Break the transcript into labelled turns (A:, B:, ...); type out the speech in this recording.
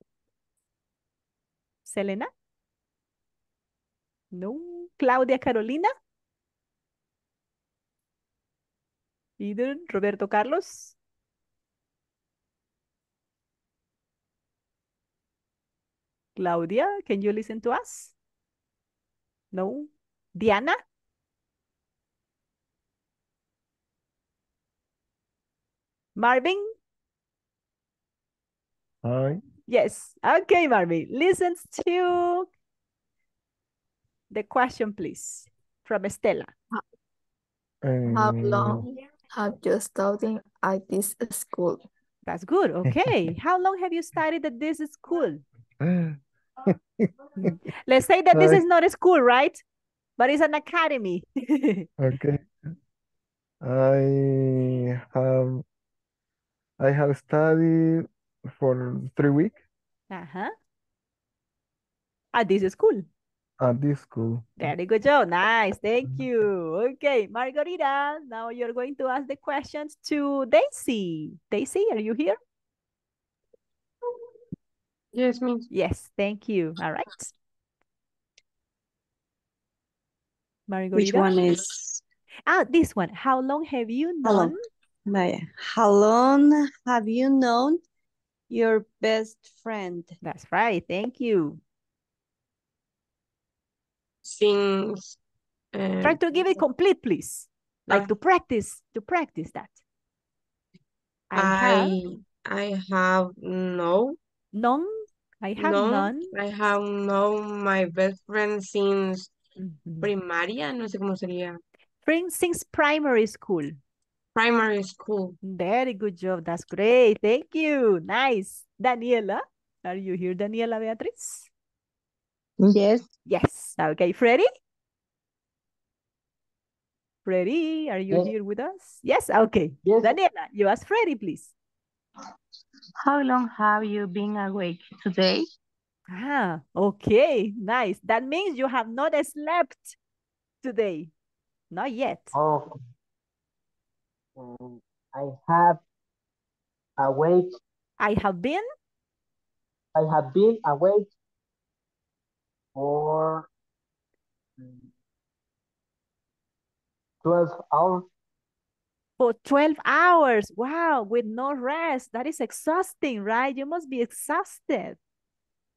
A: Selena? No. Claudia Carolina? Either Roberto Carlos? Claudia, can you listen to us? No. Diana? Marvin?
B: Hi.
A: Yes. Okay, Marvin. Listen to the question, please, from Estela.
C: How
B: Um,
C: long have you studied at this school?
A: That's good. Okay. How long have you studied at this school? Let's say that this is not a school, right? But it's an academy.
B: Okay. I have I have studied for three weeks.
A: Uh-huh. At this school.
B: at this school.
A: Very good job. Nice. Thank you. Okay, Margarita, now you're going to ask the questions to Daisy. Daisy, are you here?
D: Yes, miss.
A: Yes, thank you. All right. Margarita.
E: Which one is?
A: Ah, this one. How long have you
E: How long?
A: known?
E: Maya, how long have you known your best friend?
A: That's right. Thank you.
D: Since
A: Try
D: uh,
A: to give it complete, please. Like to practice, to practice that. I have
D: I I have no
A: none. I have
D: known
A: none.
D: I have known my best friend since
A: Mhm.
D: primaria, no sé cómo sería.
A: Friend since primary school.
D: Primary school.
A: Very good job. That's great. Thank you. Nice. Daniela, are you here, Daniela Beatriz?
F: Yes.
A: Yes. Okay, Freddy? Freddy, are you
G: Yes.
A: here with us? Yes, okay.
G: Yes.
A: Daniela, you ask Freddy, please.
F: How long have you been awake today?
A: Ah, okay, nice. That means you have not slept today. Not yet.
G: Oh, um, I have awake.
A: I have been
G: I have been awake for mm, 12 hours.
A: for 12 hours. Wow, with no rest. That is exhausting, right? You must be exhausted